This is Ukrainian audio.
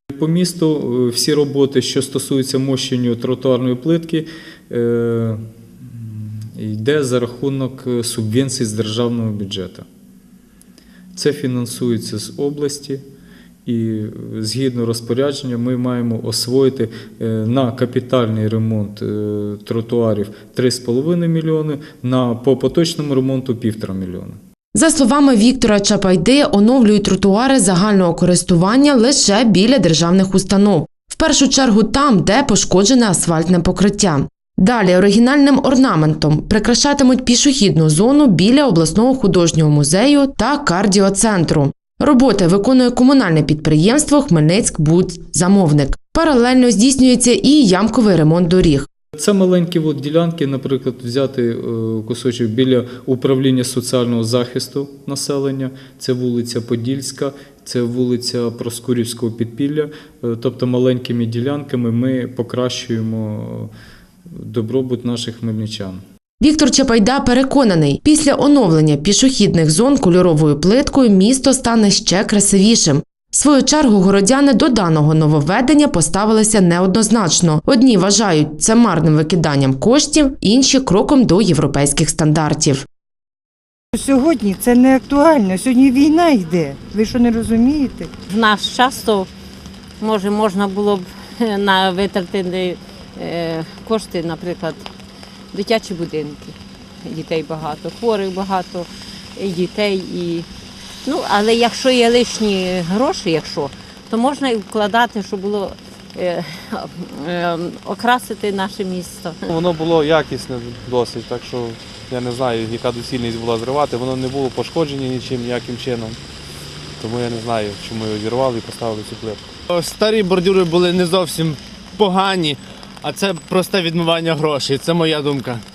По місту е, всі роботи, що стосуються мощення тротуарної плитки, е, йде за рахунок е, субвенцій з державного бюджету. Це фінансується з області, і згідно розпорядження ми маємо освоїти е, на капітальний ремонт е, тротуарів 3,5 мільйони, на по поточному ремонту 1,5 мільйона. За словами Віктора Чапайди, оновлюють тротуари загального користування лише біля державних установ. В першу чергу там, де пошкоджене асфальтне покриття. Далі оригінальним орнаментом прикрашатимуть пішохідну зону біля обласного художнього музею та кардіоцентру. Роботи виконує комунальне підприємство Хмельницькбудзамовник. Паралельно здійснюється і ямковий ремонт доріг. Це маленькі от ділянки, наприклад, взяти е, кусочок біля управління соціального захисту населення, це вулиця Подільська, це вулиця Проскурівського підпілля. Е, Тобто маленькими ділянками ми покращуємо добробут наших хмельничан. Віктор Чапайда переконаний, після оновлення пішохідних зон кольоровою плиткою місто стане ще красивішим. В свою чергу городяни до даного нововведення поставилися неоднозначно. Одні вважають це марним викиданням коштів, інші кроком до європейських стандартів. Сьогодні це не актуально. Сьогодні війна йде. Ви що не розумієте? В наш час то може можна було б е, на витратити е, кошти, наприклад, дитячі будинки. Дітей багато, хворих багато, і дітей і. Ну, але якщо є лишні гроші, якщо, то можна і вкладати, щоб було е, е, окрасити наше місто. Воно було якісне досить, так що я не знаю, яка доцільність була зривати. Воно не було пошкодження нічим, ніяким чином. Тому я не знаю, чому його зірвали і поставили цю плитку. Старі бордюри були не зовсім погані, а це просте відмивання грошей. Це моя думка.